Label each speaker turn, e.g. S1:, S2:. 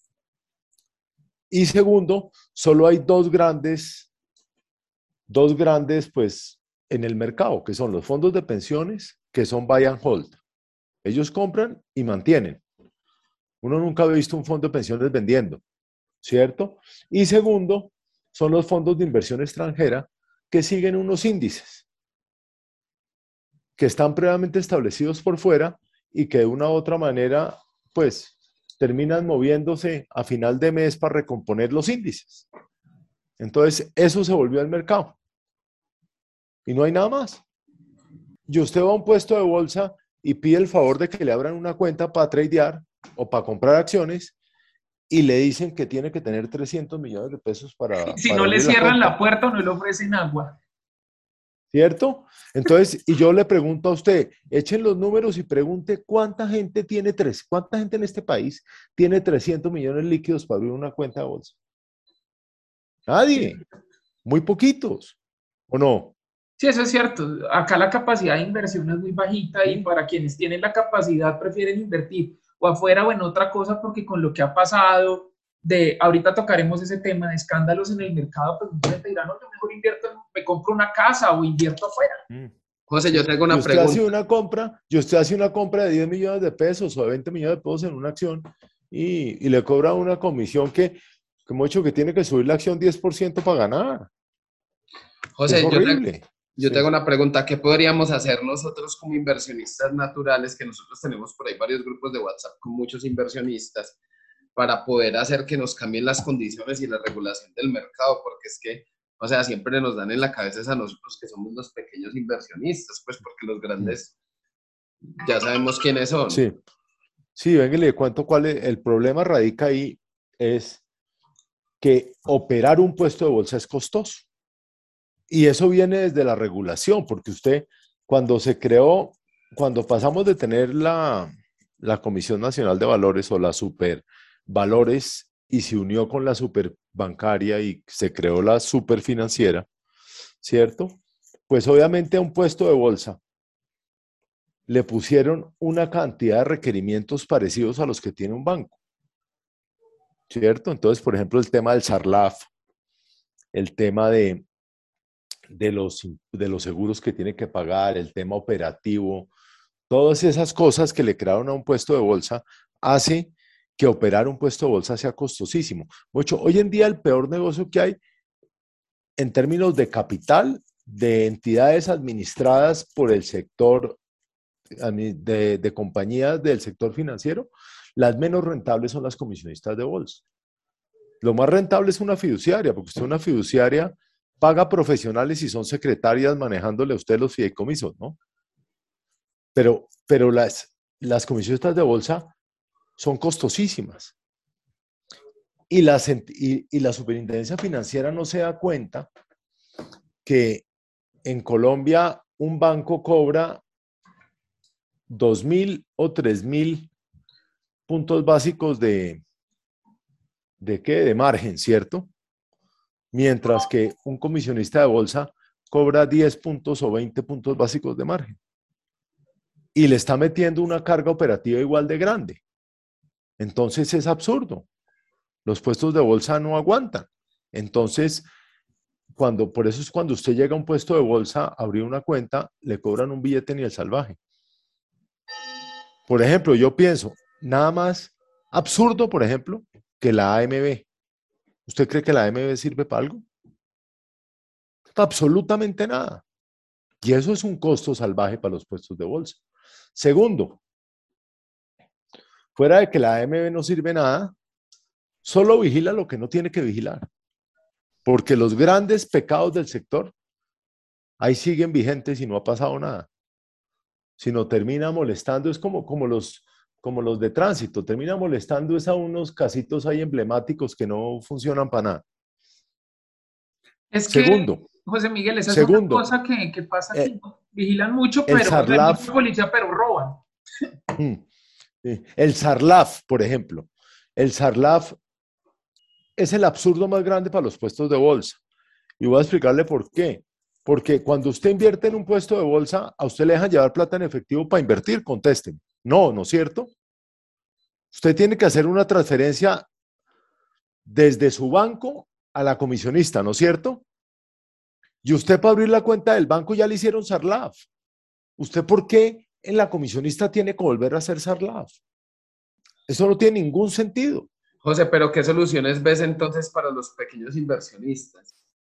S1: Y segundo, solo hay dos grandes dos grandes, pues, en el mercado, que son los fondos de pensiones, que son buy and hold. Ellos compran y mantienen. Uno nunca ha visto un fondo de pensiones vendiendo, ¿cierto? Y segundo, son los fondos de inversión extranjera que siguen unos índices que están previamente establecidos por fuera y que de una u otra manera, pues, terminan moviéndose a final de mes para recomponer los índices. Entonces, eso se volvió al mercado y no hay nada más. Y usted va a un puesto de bolsa y pide el favor de que le abran una cuenta para tradear o para comprar acciones y le dicen que tiene que tener 300 millones de pesos para...
S2: Si no le cierran la, puerta o no le ofrecen agua.
S1: ¿Cierto? Entonces, y yo le pregunto a usted, echen los números y pregunte cuánta gente tiene tres, cuánta gente en este país tiene 300 millones líquidos para abrir una cuenta de bolsa. Nadie. Muy poquitos. ¿O no?
S2: Sí, eso es cierto. Acá la capacidad de inversión es muy bajita y para quienes tienen la capacidad prefieren invertir o afuera o en otra cosa porque con lo que ha pasado, de ahorita tocaremos ese tema de escándalos en el mercado, pues muchos dirán, no, yo mejor invierto, me compro una casa o invierto afuera.
S3: Mm. José, yo tengo una
S1: usted
S3: pregunta.
S1: Hace una compra, yo usted hace una compra de 10 millones de pesos o de 20 millones de pesos en una acción y, y le cobra una comisión que, como he dicho, que tiene que subir la acción 10% para ganar.
S3: José, yo, yo tengo una pregunta, ¿qué podríamos hacer nosotros como inversionistas naturales, que nosotros tenemos por ahí varios grupos de WhatsApp con muchos inversionistas, para poder hacer que nos cambien las condiciones y la regulación del mercado? Porque es que, o sea, siempre nos dan en la cabeza a nosotros que somos los pequeños inversionistas, pues porque los grandes ya sabemos quiénes son.
S1: Sí, sí, venga, le cuento cuál es, el problema radica ahí, es que operar un puesto de bolsa es costoso. Y eso viene desde la regulación, porque usted, cuando se creó, cuando pasamos de tener la, Comisión Nacional de Valores o la Super Valores y se unió con la Super Bancaria y se creó la Super Financiera, ¿cierto? Pues obviamente a un puesto de bolsa le pusieron una cantidad de requerimientos parecidos a los que tiene un banco. ¿Cierto? Entonces, por ejemplo, el tema del SARLAF, el tema de, de los, de los seguros que tiene que pagar, el tema operativo, todas esas cosas que le crearon a un puesto de bolsa, hace que operar un puesto de bolsa sea costosísimo. Mucho, hoy en día el peor negocio que hay en términos de capital de entidades administradas por el sector de, compañías del sector financiero, las menos rentables son las comisionistas de bolsa. Lo más rentable es una fiduciaria, porque usted una fiduciaria paga profesionales y son secretarias manejándole a usted los fideicomisos, ¿no? Pero, pero las, las comisiones de bolsa son costosísimas. Y la, y, y la superintendencia financiera no se da cuenta que en Colombia un banco cobra 2.000 o 3.000 puntos básicos de, ¿de qué? De margen, ¿cierto? Mientras que un comisionista de bolsa cobra 10 puntos o 20 puntos básicos de margen. Y le está metiendo una carga operativa igual de grande. Entonces es absurdo. Los puestos de bolsa no aguantan. Entonces, cuando, por eso es cuando usted llega a un puesto de bolsa, abrir una cuenta, le cobran un billete ni el salvaje. Por ejemplo, yo pienso, nada más absurdo, por ejemplo, que la AMB. ¿Usted cree que la AMB sirve para algo? Absolutamente nada. Y eso es un costo salvaje para los puestos de bolsa. Segundo, fuera de que la AMB no sirve nada, solo vigila lo que no tiene que vigilar. Porque los grandes pecados del sector ahí siguen vigentes y no ha pasado nada. Sino termina molestando, es como, como, los, como los de tránsito, termina molestando es a unos casitos ahí emblemáticos que no funcionan para nada.
S2: Es que, Segundo, José Miguel, esa es una cosa que, que pasa que eh, vigilan mucho, pero
S1: Sarlaf,
S2: policía, pero roban.
S1: Mm, el SARLAF, por ejemplo. El SARLAF es el absurdo más grande para los puestos de bolsa. Y voy a explicarle por qué. Porque cuando usted invierte en un puesto de bolsa, a usted le dejan llevar plata en efectivo para invertir, contesten. No, ¿no es cierto? Usted tiene que hacer una transferencia desde su banco a la comisionista, ¿no es cierto? Y usted para abrir la cuenta del banco ya le hicieron SARLAF. ¿Usted por qué en la comisionista tiene que volver a hacer SARLAF? Eso no tiene ningún sentido.
S3: José, pero ¿qué soluciones ves entonces para los pequeños inversionistas?